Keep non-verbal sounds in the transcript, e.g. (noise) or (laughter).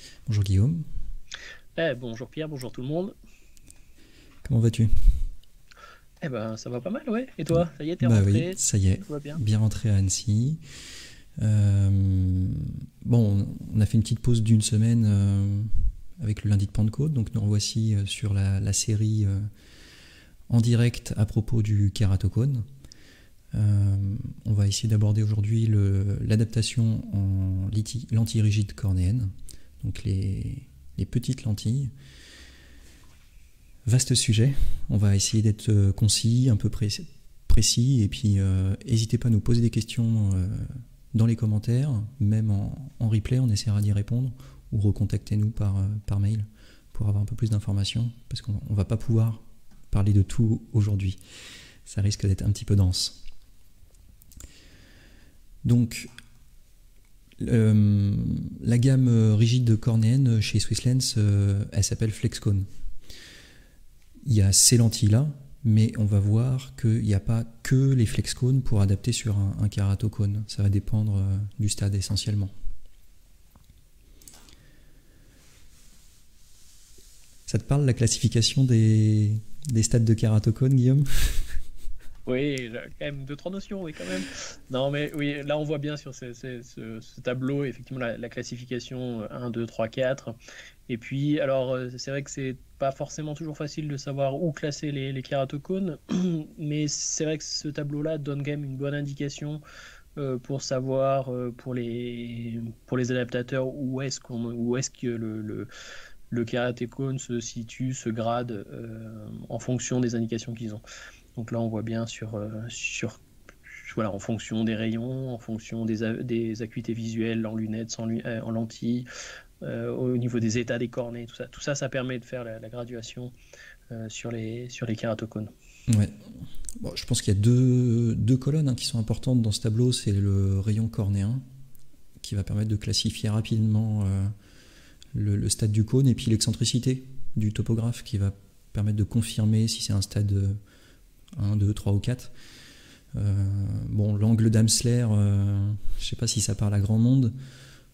Bonjour Guillaume. Eh, bonjour Pierre, bonjour tout le monde. Comment vas-tu? Eh ben, ça va pas mal, ouais. Et toi? Ça y est, t'es bah rentré? Oui, ça y est. bien? rentré à Annecy. Euh, bon, on a fait une petite pause d'une semaine euh, avec le lundi de Pentecôte, donc nous revoici euh, sur la, série en direct à propos du kératocone. Euh, on va essayer d'aborder aujourd'hui l'adaptation en lentilles rigides cornéennes, donc les, petites lentilles. Vaste sujet, on va essayer d'être euh, concis, un peu précis, et puis euh, n'hésitez pas à nous poser des questions dans les commentaires, même en, replay, on essaiera d'y répondre, ou recontactez-nous par mail pour avoir un peu plus d'informations, parce qu'on ne va pas pouvoir parler de tout aujourd'hui. Ça risque d'être un petit peu dense. Donc, euh, la gamme rigide cornéenne chez Swisslense, euh, elle s'appelle Flexcone. Il y a ces lentilles-là, mais on va voir qu'il n'y a pas que les Flexcones pour adapter sur un, un. Ça va dépendre euh, du stade essentiellement. Ça te parle la classification des, des stades de kératocone, Guillaume? Oui, quand même deux, trois notions, oui, quand même. Non, mais oui, là, on voit bien sur ce, tableau, effectivement, la, classification 1, 2, 3, 4. Et puis, alors, euh, c'est vrai que c'est pas forcément toujours facile de savoir où classer les, les kératocones, (clears throat) mais c'est vrai que ce tableau-là donne quand même une bonne indication euh, pour savoir, euh, pour, les, pour les adaptateurs, où est-ce qu'on, où est-ce que le, le le se situe, se grade en fonction des indications qu'ils ont. Donc là, on voit bien sur, euh, sur voilà, en fonction des rayons, en fonction des, acuités visuelles en lunettes, sans, euh, en lentilles, euh, au niveau des états des cornets, tout ça. Tout ça, ça permet de faire la, graduation sur les, sur les. Ouais. Bon, je pense qu'il y a deux, deux colonnes hein, qui sont importantes dans ce tableau. C'est le rayon cornéen qui va permettre de classifier rapidement le, le, stade du cône et puis l'excentricité du topographe qui va permettre de confirmer si c'est un stade 1, 2, 3 ou 4. Euh, bon, l'angle d'Amsler, euh, je sais pas si ça parle à grand monde.